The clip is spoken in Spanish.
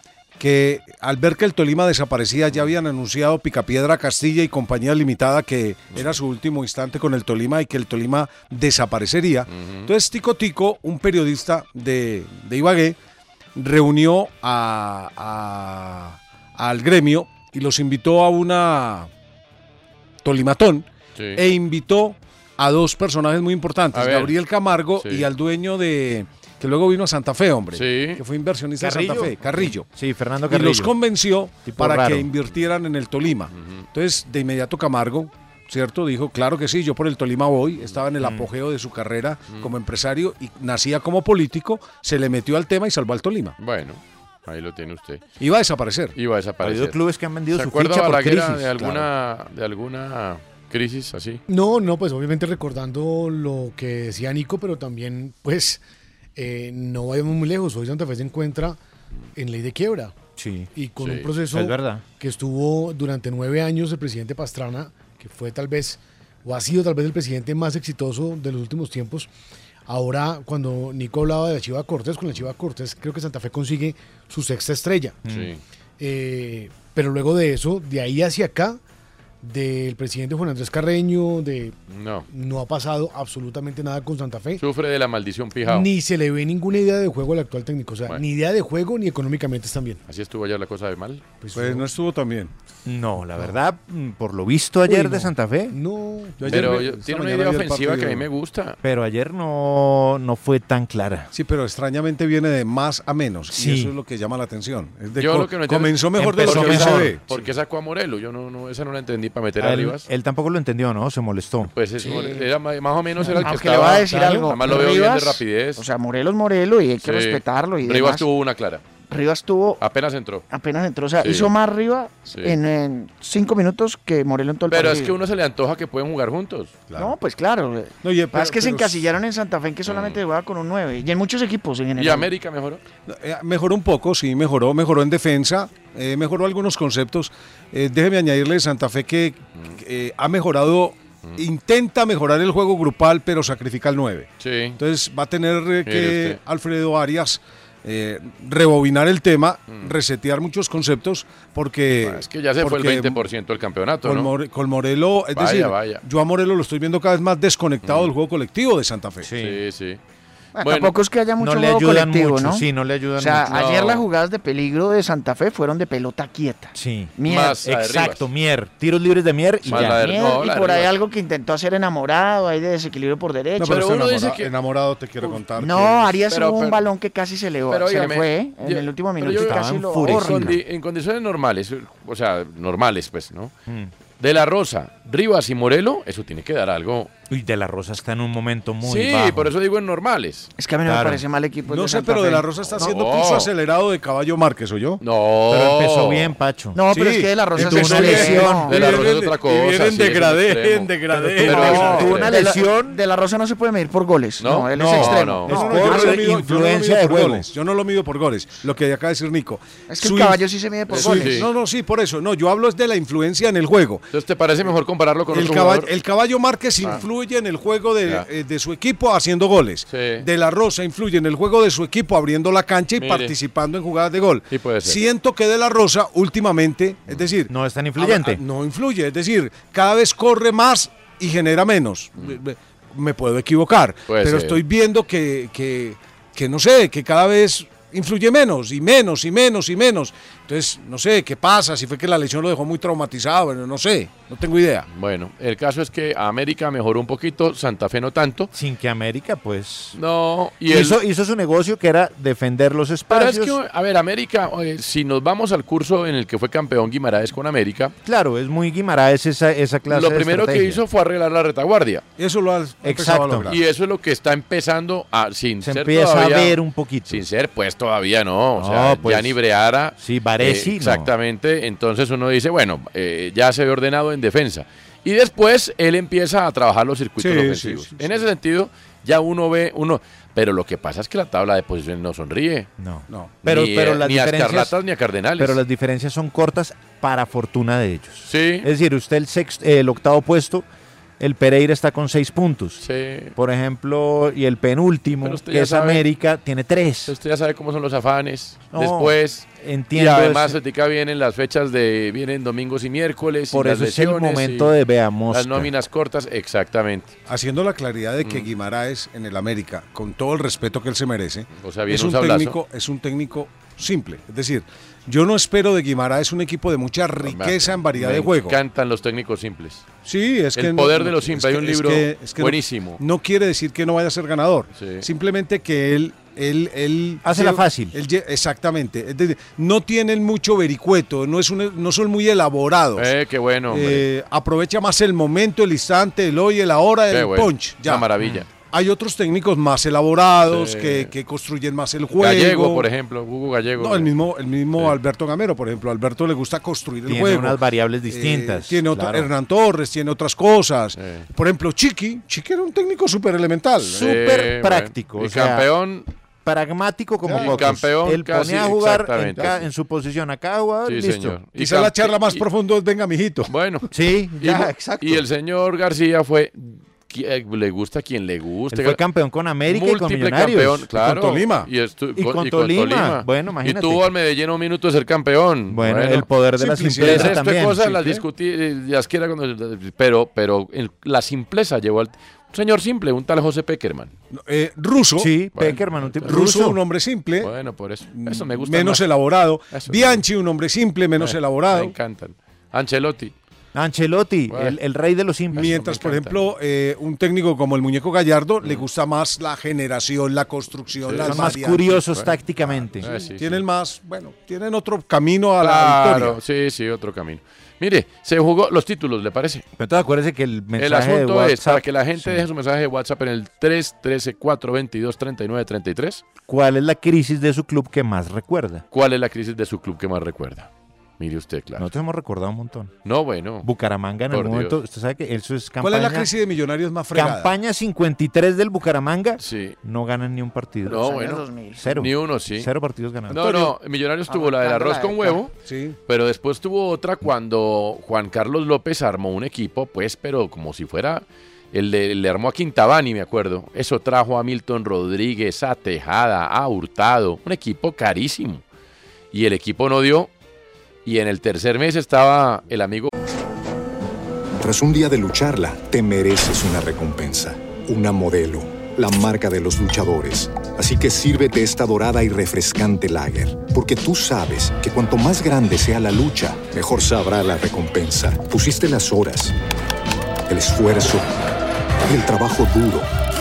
Que al ver que el Tolima desaparecía, ya habían anunciado Picapiedra Castilla y Compañía Limitada que era su último instante con el Tolima y que el Tolima desaparecería. Entonces, Tico Tico, un periodista de, de Ibagué, reunió a- a- al gremio y los invitó a una Tolimatón Sí. e invitó a dos personajes muy importantes, A ver. Gabriel Camargo Sí. y al dueño de que luego vino a Santa Fe, hombre, Sí. que fue inversionista de Santa Fe, Carrillo. Sí, Fernando Y Carrillo. los convenció Tipo para raro. que invirtieran en el Tolima. Entonces, de inmediato Camargo, ¿cierto? Dijo, claro que sí, yo por el Tolima voy, estaba en el apogeo de su carrera como empresario y nacía como político, se le metió al tema y salvó al Tolima. Bueno, ahí lo tiene usted. Iba a desaparecer. Iba a ha habido desaparecer. clubes que han vendido ¿Se su acuerda ficha por Balaguera crisis. de alguna de alguna crisis así? No, no, pues obviamente recordando lo que decía Nico, pero también, pues, eh, no vayamos muy lejos. Hoy Santa Fe se encuentra en ley de quiebra Sí. y con Sí, un proceso es verdad. que estuvo durante nueve años el presidente Pastrana, que fue tal vez, o ha sido tal vez el presidente más exitoso de los últimos tiempos. Ahora, cuando Nico hablaba de la Chiva Cortés, con la Chiva Cortés creo que Santa Fe consigue su sexta estrella. Sí. Eh, pero luego de eso, de ahí hacia acá, del presidente Juan Andrés Carreño, de No. no ha pasado absolutamente nada con Santa Fe. Sufre de la maldición pijao. Ni se le ve ninguna idea de juego al actual técnico. O sea, Bueno. ni idea de juego ni económicamente están bien. Así estuvo ayer la cosa de mal. Pues, Pues no- no estuvo tan bien. No, la verdad, mm, por lo visto ayer Uy, de no. Santa Fe. No. Yo ayer Pero me- yo- esta tiene una mañana idea vi el ofensiva que a partido. mí me gusta. Pero ayer no, no fue tan clara. Sí, pero extrañamente viene de más a menos. Sí. Y eso es lo que llama la atención. Es de Yo co- lo que no entiendo comenzó mejor de lo que Empezó hoy se mejor. ve. ¿Por qué sacó a Morelo? Yo no, no esa no la entendí para meter A a Ah, él, Rivas. él tampoco lo entendió, ¿no? Se molestó. Pues es More- era ma- más o menos era el que Aunque estaba. le va a decir algo. Además lo veo bien de Rivas, rapidez. O sea, Morelos Morelo y hay que Sí. respetarlo. Y Rivas demás. tuvo una clara. Rivas tuvo Apenas entró. apenas entró, o sea, Sí. hizo más arriba Sí. en, en cinco minutos que Morelo en todo el Pero es partido. que uno se le antoja que pueden jugar juntos. No, pues claro. No, y- Pasa pero- es que se pero- encasillaron en Santa Fe en que solamente jugaba con un 9. Y en muchos equipos en general. Mm. Y América mejoró. Eh, Mejoró un poco, sí, mejoró, mejoró en defensa, eh, mejoró algunos conceptos. Eh, déjeme añadirle de Santa Fe que eh, ha mejorado, intenta mejorar el juego grupal, pero sacrifica el 9. Sí. Entonces va a tener eh, Mire que usted. Alfredo Arias eh, rebobinar el tema, resetear muchos conceptos, porque... Ah, Es que ya se fue el porque 20% del campeonato, Con, ¿no? More- con Morelo, es Vaya, decir, vaya. Mm. yo a Morelo lo estoy viendo cada vez más desconectado del juego colectivo de Santa Fe. Sí, sí. Bueno, Bueno. tampoco es que haya mucho No le juego ayudan colectivo, mucho, ¿no? sí, no le ayudan o sea, mucho. ayer No. las jugadas de peligro de Santa Fe fueron de pelota quieta. Sí. Mier, Más la de Exacto, Rivas. Mier. Tiros libres de Mier y Más ya. la de- Mier, no, y la de por ahí Rivas. algo que intentó hacer enamorado, ahí de desequilibrio por No, derecha. pero, Pero este uno dice enamorado, que- enamorado te quiero contar. no, que- Arias pero- hubo un pero- balón que casi se le, pero se le óigame, fue ¿eh? en yo- el último pero minuto y yo- casi Estaban lo En furiosos. ahorca. Horrible. condi- en condiciones normales, o sea, normales, pues, ¿no? Mm. De la Rosa, Rivas y Morelo, eso tiene que dar algo. Uy, De La Rosa está en un momento muy sí, bajo. por eso digo en normales. Es que a mí no me Claro. parece mal equipo. el No de sé, Santa pero Fe. De La Rosa está haciendo No. pulso acelerado de caballo Márquez, ¿o yo. Oh. No. Pero empezó bien, Pacho. No, pero Sí, es que De La Rosa tuvo se una lesionó. lesión. De la Rosa es otra cosa, Y vienen sí, es un degradé, extremo. en degradé. Pero tuvo una- tuvo una De la- lesión. De La Rosa no se puede medir por goles. No, No, él no, es extremo. no. No, no, Es yo no por lo mido- yo no lo influencia mido de por juego. goles. Yo no lo mido por goles. Lo que acaba de decir Nico. Es que Su el in- caballo sí se mide por Sí. goles. su- No, no, sí, por eso. No, yo hablo es de la influencia en el juego. Entonces, ¿te parece mejor compararlo con El otro caballo, jugador? Ah. el caballo Márquez influye en el juego de, Ya. eh, de su equipo haciendo goles. Sí. De la Rosa influye en el juego de su equipo abriendo la cancha y Mire. participando en jugadas de gol. Sí, puede ser. Siento que de la Rosa últimamente, es decir, No es tan influyente. Ah, ah, no influye, es decir, cada vez corre más y genera menos. Me- me- Me puedo equivocar, Mm. Puede pero ser. estoy viendo que, que, que no sé, que cada vez influye menos y menos y menos y menos. Entonces, no sé qué pasa, si fue que la lesión lo dejó muy traumatizado, bueno, no sé, no tengo idea. Bueno, el caso es que América mejoró un poquito, Santa Fe no tanto. Sin que América, pues. No, y el- hizo, hizo su negocio que era defender los Pero espacios. es que, a ver, América, eh, si nos vamos al curso en el que fue campeón Guimaraes con América, Claro, es muy Guimaraes esa, esa clase lo de primero que estrategia. hizo fue arreglar la retaguardia. Eso lo ha empezado a lograr. Y eso es lo que está empezando a, sin Se ser empieza a todavía- ver un poquito. Sin ser, pues todavía no. O No, sea, pues, Gianni Breara. eh, sí, Baresi, no. Exactamente. Entonces uno dice, bueno, eh, ya se ve ordenado en defensa. Y después él empieza a trabajar los circuitos Sí, ofensivos. sí, sí, en ese sentido, ya uno ve, uno. Pero lo que pasa es que la tabla de posiciones no sonríe. No. No. Pero, Ni, pero eh, las ni a diferencias- Escarlatas ni a Cardenales. Pero las diferencias son cortas para fortuna de ellos. Sí. Es decir, usted el, sexto, eh, el octavo puesto, el Pereira está con seis puntos. Sí. Por ejemplo, y el penúltimo, Pero usted que ya es sabe. América, tiene tres. Usted ya sabe cómo son los afanes. No, Después. entiendo Y además, eso. ahorita vienen las fechas de. Vienen domingos y miércoles. y Por las eso es el lesiones momento y de veamos. Las nóminas cortas, exactamente. Haciendo la claridad de que Mm. Guimaraes en el América, con todo el respeto que él se merece, O sea, viene es un un sablazo. técnico, es un técnico simple. Es decir, yo no espero de Guimaraes un equipo de mucha riqueza en variedad Me de juego. encantan los técnicos simples. Sí, es El que poder no- de lo simple. Hay es un que- es libro que- es que no- buenísimo. No, quiere decir que no vaya a ser ganador. Sí. Simplemente que él, él, él Hace la fácil. él lle- exactamente. Es decir, no tienen mucho vericueto, no es un- no son muy elaborados. Eh, qué bueno, hombre. Eh, aprovecha más el momento, el instante, el hoy, el ahora, Qué el bueno. punch. Ya. Mm. Una maravilla. Hay otros técnicos más elaborados Sí. que, que construyen más el juego. Gallego, por ejemplo. Hugo Gallego. No, el mismo, el mismo Sí. Alberto Gamero, por ejemplo. A Alberto le gusta construir el Tiene juego. Eh, unas variables distintas, tiene otro- claro. Hernán Torres, tiene otras cosas. Sí. Por ejemplo, Chiqui. Chiqui era un técnico súper elemental. Sí, bueno. súper práctico, Y o sea, campeón. Pragmático como Sí, pocos. campeón Él casi, ponía a jugar en, exactamente. ca- en su posición a cada jugador Sí, y listo. señor. Y Quizá la campe- charla más y- profunda es Venga, mijito. Bueno. Sí, Y- ya, exacto. Y el señor García fue. qui- eh, Le gusta a quien le gusta. Él fue campeón con América y con Múltiple Millonarios. campeón, claro. Tolima. Y, estu- Y con Tolima. Bueno, imagínate. Y tuvo al Medellín un minuto de ser campeón. Bueno, el poder de la Simplicidad. El simpleza resto de también. cosas Sí, las claro. discutí, eh, las quiera cuando. Pero, pero el- la simpleza llevó al. Un señor simple, un tal José Peckerman. Eh, ruso. Sí, Bueno, Peckerman, un tipo ruso. ruso. un hombre simple. Bueno, por eso. Eso me gusta. menos más. elaborado. Eso. Bianchi, un hombre simple, menos Eh, elaborado. Me encantan. Ancelotti. Ancelotti, Bueno. el, el rey de los simples. Mientras, me por encanta. Mm. ejemplo, eh, un técnico como el muñeco Gallardo le gusta más la generación, la construcción, las Son más variantes. curiosos Bueno. tácticamente. Ah, sí, tienen sí. más, bueno, tienen otro camino a la Claro, sí, victoria. sí, otro camino. Mire, se jugó los títulos, ¿le parece? Pero entonces acuérdese que el mensaje El asunto de WhatsApp, es para que la gente sí. deje su mensaje de WhatsApp en el 313-422-3933. ¿Cuál es la crisis de su club que más recuerda? ¿Cuál es la crisis de su club que más recuerda? Mire usted, claro. Nosotros hemos recordado un montón. No, bueno. Bucaramanga en Por el momento, Dios. usted sabe que eso es ¿Cuál campaña. es la crisis de millonarios más fregada? Campaña 53 del Bucaramanga, Sí. no ganan ni un partido. No, Años bueno. 2000. Cero. Ni uno, sí. Cero partidos ganados. No, no, Ah, Millonarios tuvo la del Arrancando arroz la con de- huevo, Sí. pero después tuvo otra cuando Juan Carlos López armó un equipo, pues, pero como si fuera. El de, le armó a Quintabani, me acuerdo. Eso trajo a Milton Rodríguez, a Tejada, a Hurtado. Un equipo carísimo. Y el equipo no dio. Y en el tercer mes estaba el amigo Tras un día de lucharla, te mereces una recompensa, una modelo, la marca de los luchadores. Así que sírvete esta dorada y refrescante lager, porque tú sabes que cuanto más grande sea la lucha, mejor sabrá la recompensa. Pusiste las horas, el esfuerzo, el trabajo duro.